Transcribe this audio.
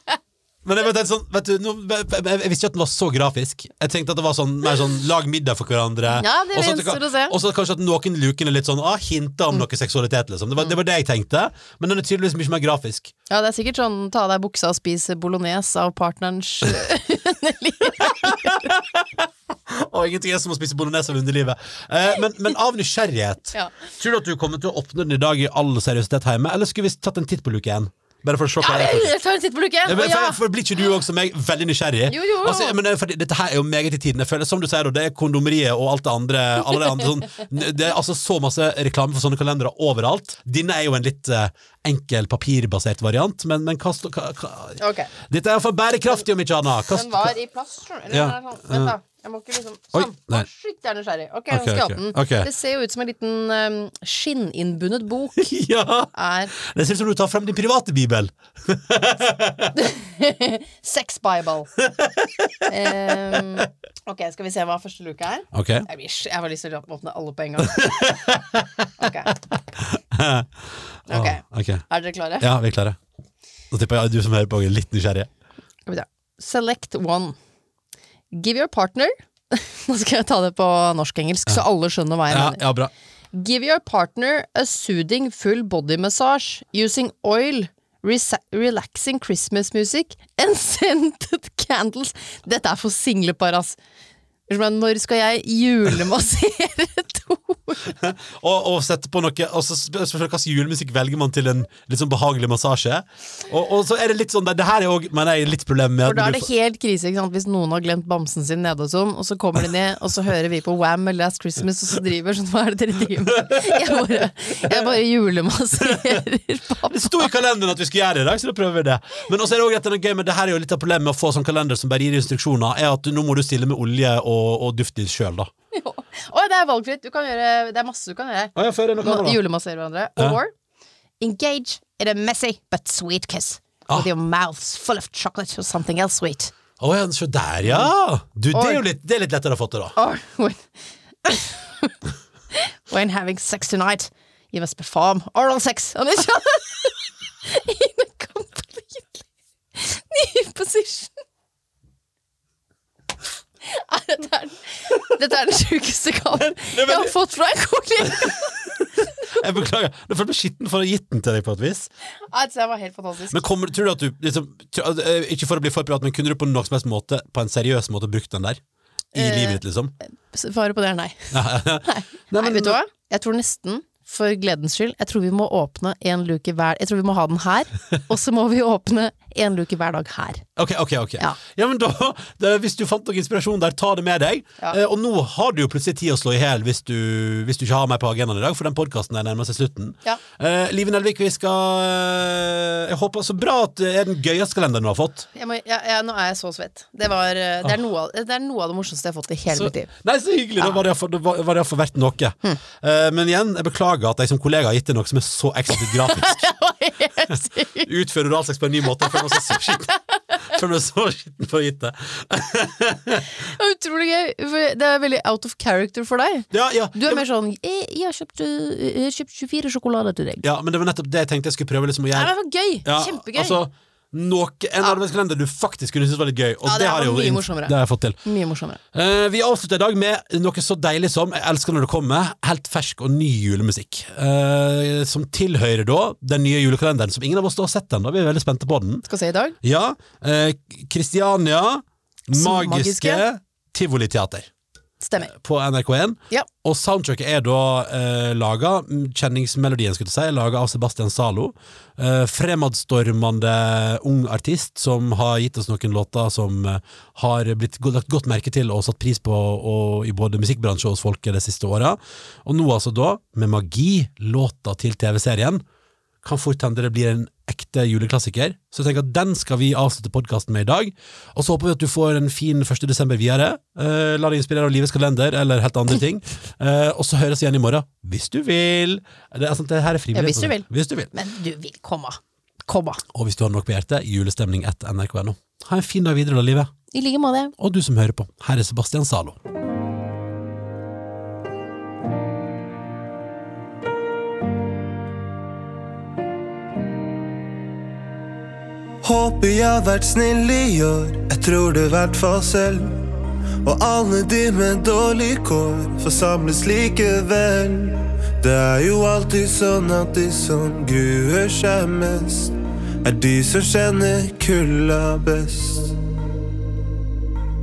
Men jeg, vet, sånn, vet du, nå, jeg, jeg, jeg visste ikke at den var så grafisk. Jeg tenkte at det var sånn, mer sånn lag middag for hverandre. Ja, Og det så at gjenstår kan- å se. Mm. Og så kanskje at noen luken er litt sånn ah, hinter om noe seksualitet. Liksom. Det, var, det var det jeg tenkte, men den er tydeligvis mye mer grafisk. Ja, det er sikkert sånn ta av deg buksa og spis bolognese av partnerens Og ingenting er som å spise bolognese av underlivet. Eh, men, men av nysgjerrighet, Ja. tror du at du kommer til å åpne den i dag i all seriøsitet hjemme, eller skulle vi tatt en titt på luke én? Bare for å se hva det er. for- Jeg tar en titt på luken! Ja, men, Å, ja. for, for Blir ikke du også meg veldig nysgjerrig? Jo, jo. Altså, men, det er fordi dette her er jo meget i tiden. Jeg føler, som du sier, da, det er kondomeriet og alt det andre. Alle de andre sånn, det er altså så masse reklame for sånne kalendere overalt. Dine er jo en litt eh, enkel papirbasert variant, men, men hva, stå- hva, hva Ok. Dette er for bærekraftig, om ikke annet. Hva, Den var i plast, skjønner du. Eller Ja. den er sånn. Vent, da. Jeg må ikke liksom Oi, Sånn. nei. Å, shit, jeg er nysgjerrig. Ok, Ok, nå skal jeg ok, åpne den. ok. Det ser jo ut som en liten um, skinninnbundet bok. ja. Er Det ser ut som du tar frem din private bibel. Sex Bible. Em, ok, skal vi se hva første luke er? Ok. Jeg, blir, sj- jeg har lyst til å åpne alle på en gang. Ok, Ok. Ah, ok. Er dere klare? Ja, vi er klare. Nå tipper jeg at du som hører på, er litt nysgjerrig. Skal vi se. Select one. Give your partner Nå skal jeg ta det på norsk-engelsk, så alle skjønner hva jeg Ja, mener. ja bra. Give your partner a soothing full body massage using oil, resa- relaxing Christmas music and scented candles. Dette er for singlepar, ass. Unnskyld meg, Når skal jeg julemassere to? og, og sette på noe Og så spør spør jeg hva slags julemusikk velger man til en litt sånn behagelig massasje. Og, og så er det litt sånn Det her er òg, mener jeg, litt problem med For da at er det helt krise ikke sant? hvis noen har glemt bamsen sin nede hos dem, og så kommer de ned, og så hører vi på Wham eller Last Christmas, og så driver sånn, hva er det dere driver med? Jeg bare, jeg bare julemasserer det bamsen. sto i kalenderen at vi skulle gjøre det i dag, så da prøver vi det. Men også er det også at det er gøy, men det her er jo litt av problemet med å få sånn kalender som bare gir instruksjoner, er at du, nå må du stille med olje og, og duftlys sjøl, da. Å, det er valgfritt, du kan gjøre, det er masse du kan gjøre. Å, ja, før er noe Ma- annet, da. Julemassere hverandre. Ja. Or engage in a messy but sweet kiss. Ah. With your mouths full of chocolate or something else sweet. Å ja, se der, ja! Du, det er jo Oi. litt, det er litt lettere å få til, da. Or when, when having sex tonight, you must perform oral sex on each other in a completely new position. Nei, Dette er, den- dette er den sjukeste gaven jeg har fått fra en kollega. Jeg beklager. Jeg føler meg skitten for å ha gitt den til deg, på et vis. Nei, Altså, Det var helt fantastisk. Men kommer, tror du at du liksom, tror- eh, Ikke for å bli for privat, men kunne du på noen som helst måte, på en seriøs måte, brukt den der? I Eh, livet ditt, liksom? Svaret på det er nei. Nei, Nei, men- vet du hva? Jeg tror nesten, for gledens skyld, jeg tror vi må åpne en luke hver Jeg tror vi må ha den her, og så må vi åpne en luke hver dag her. Ok, ok, ok Ja, Ja. men da, det, Hvis du fant noe inspirasjon der, ta det med deg. Ja. Eh, og nå har du jo plutselig tid å slå i hjel hvis, du- hvis du ikke har meg på agendaen i dag, for den podkasten nærmer seg slutten. Ja. Eh, Live Nelvik, vi skal eh, Jeg håper så bra at det er den gøyeste kalenderen du har fått. Jeg må, ja, ja, nå er jeg så svett. Det, var, eh, det, er noe, av- det er noe av det morsomste jeg har fått i hele Så, mitt liv. Hm. nei, så hyggelig! Da var det iallfall- da var var det iallfall verdt noe. Eh, men igjen, jeg beklager at jeg som kollega har gitt deg noe som er så eksplisitt grafisk. Det var helt sykt. Utføre oralsex på en ny måte. Jeg føler meg så skitten Jeg føler meg så skitten for å ha gitt det. Det var Utrolig gøy. for Det er veldig out of character for deg. Ja, ja. Du er mer sånn eh, 'Jeg har kjøpt, eh, jeg har kjøpt 24 sjokolader til deg'. ja, men det var nettopp det jeg tenkte jeg skulle prøve liksom å Nei, gjøre. men det var gøy! Ja, Kjempegøy. Altså, noe, en arbeidskalender du faktisk kunne synes var litt gøy. Og Ja, det det, her har jeg var jo mye inn- morsommere. det har jeg fått til. Mye morsommere. Eh, vi avslutter i dag med noe så deilig som Jeg elsker når det kommer helt fersk og ny julemusikk. Eh, som tilhører da den nye julekalenderen, som ingen av oss da har sett ennå. Vi er veldig spente på den. Skal se i dag. Ja, eh, Kristiania, Som Magiske, magiske. Tivoliteater Stemmer. på NRK1. Ja. Og soundtracket er da eh, laga Kjenningsmelodien skulle jeg si, laga av Sebastian Zalo. Eh, fremadstormende ung artist som har gitt oss noen låter som eh, har blitt go- lagt godt merke til og satt pris på og, i både musikkbransje og hos folket de siste åra. Og nå altså da, med magi, låta til TV-serien, kan fort hende det blir en ekte juleklassiker. Så jeg tenker at den skal vi avslutte podkasten med i dag. Og så håper vi at du får en fin 1. desember videre. Eh, la deg inspirere av livets kalender eller helt andre ting. Eh, og så høres vi igjen i morgen, hvis du vil. Det, er sant, det her er frivillig. altså. Ja, hvis du vil. Hvis du vil. Men du vil komme. Komme. Og hvis du har noe på hjertet, julestemning etter nrk.no. Ha en fin dag videre, da, livet. I like måte. Og du som hører på, her er Sebastian Zalo. Håper jeg har vært snill i år. Jeg tror det hvert fall selv. Og alle de med dårlig kår får samles likevel. Det er jo alltid sånn at de som gruer seg mest, er de som kjenner kulda best.